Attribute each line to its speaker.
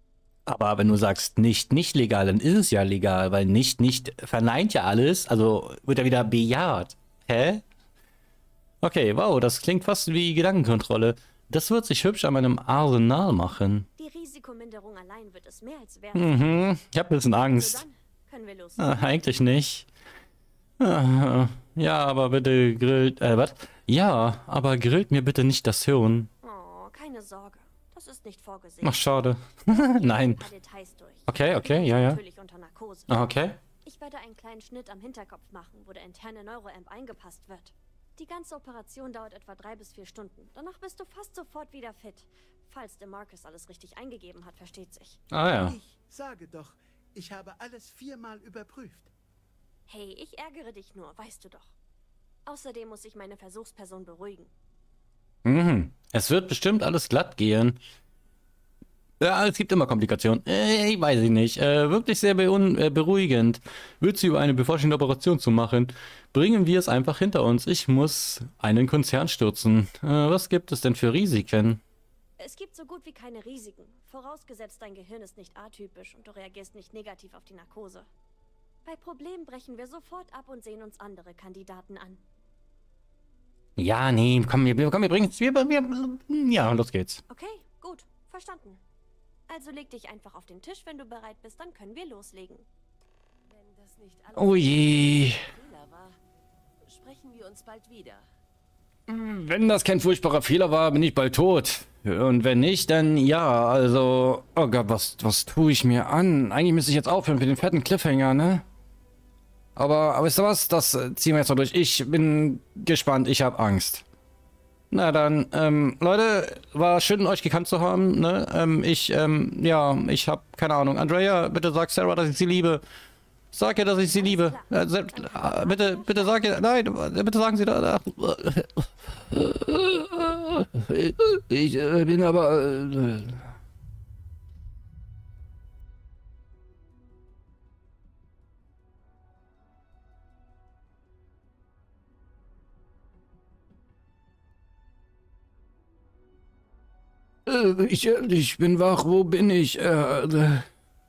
Speaker 1: Aber wenn du sagst nicht nicht legal, dann ist es ja legal, weil nicht nicht verneint ja alles, also wird ja wieder bejaht. Hä? Okay, wow, das klingt fast wie Gedankenkontrolle. Das wird sich hübsch an meinem Arsenal machen.
Speaker 2: Die Risikominderung allein wird es mehr als wert.
Speaker 1: Mhm, ich hab ein bisschen Angst. Also wir los. Ah, eigentlich nicht. Ah, ja, aber bitte grillt, äh, was? Ja, aber grillt mir bitte nicht das Hirn.
Speaker 2: Oh, keine Sorge. Das ist nicht vorgesehen.
Speaker 1: Ach, schade. Nein. Okay, okay, ja, ja. Ah, okay.
Speaker 2: Ich werde einen kleinen Schnitt am Hinterkopf machen, wo der interne Neuroamp eingepasst wird. Die ganze Operation dauert etwa drei bis vier Stunden. Danach bist du fast sofort wieder fit. Falls DeMarcus alles richtig eingegeben hat, versteht sich.
Speaker 1: Ah ja.
Speaker 3: Ich sage doch, ich habe alles viermal überprüft.
Speaker 2: Hey, ich ärgere dich nur, weißt du doch. Außerdem muss ich meine Versuchsperson beruhigen.
Speaker 1: Mhm. Es wird bestimmt alles glatt gehen. Ja, es gibt immer Komplikationen. Äh, ich weiß ich nicht. Äh, wirklich sehr äh, beruhigend. Wird sie über eine bevorstehende Operation zu machen, bringen wir es einfach hinter uns. Ich muss einen Konzern stürzen. Äh, was gibt es denn für Risiken?
Speaker 2: Es gibt so gut wie keine Risiken. Vorausgesetzt, dein Gehirn ist nicht atypisch und du reagierst nicht negativ auf die Narkose. Bei Problemen brechen wir sofort ab und sehen uns andere Kandidaten an.
Speaker 1: Ja, nee, komm, wir, komm, wir bringen es. Wir, wir, ja, los geht's.
Speaker 2: Okay, gut, verstanden. Also leg dich einfach auf den Tisch, wenn du bereit bist, dann können wir loslegen.
Speaker 4: Wenn das nicht alles
Speaker 1: Oh je.
Speaker 4: War, sprechen wir uns bald wieder.
Speaker 1: Wenn das kein furchtbarer Fehler war, bin ich bald tot. Und wenn nicht, dann ja, also... Oh Gott, was, was tue ich mir an? Eigentlich müsste ich jetzt aufhören mit den fetten Cliffhanger, ne? Aber, aber wisst ihr was? Das äh, ziehen wir jetzt noch durch. Ich bin gespannt. Ich habe Angst. Na dann, ähm, Leute, war schön, euch gekannt zu haben, ne? Ähm, ich, ähm, ja, ich habe keine Ahnung. Andrea, bitte sag Sarah, dass ich sie liebe. Sag ihr, dass ich sie liebe. Äh, äh, bitte, bitte sag ihr, nein, äh, bitte sagen Sie da. Ich äh, bin aber. Ich, äh, ich bin wach, wo bin ich? Äh, äh,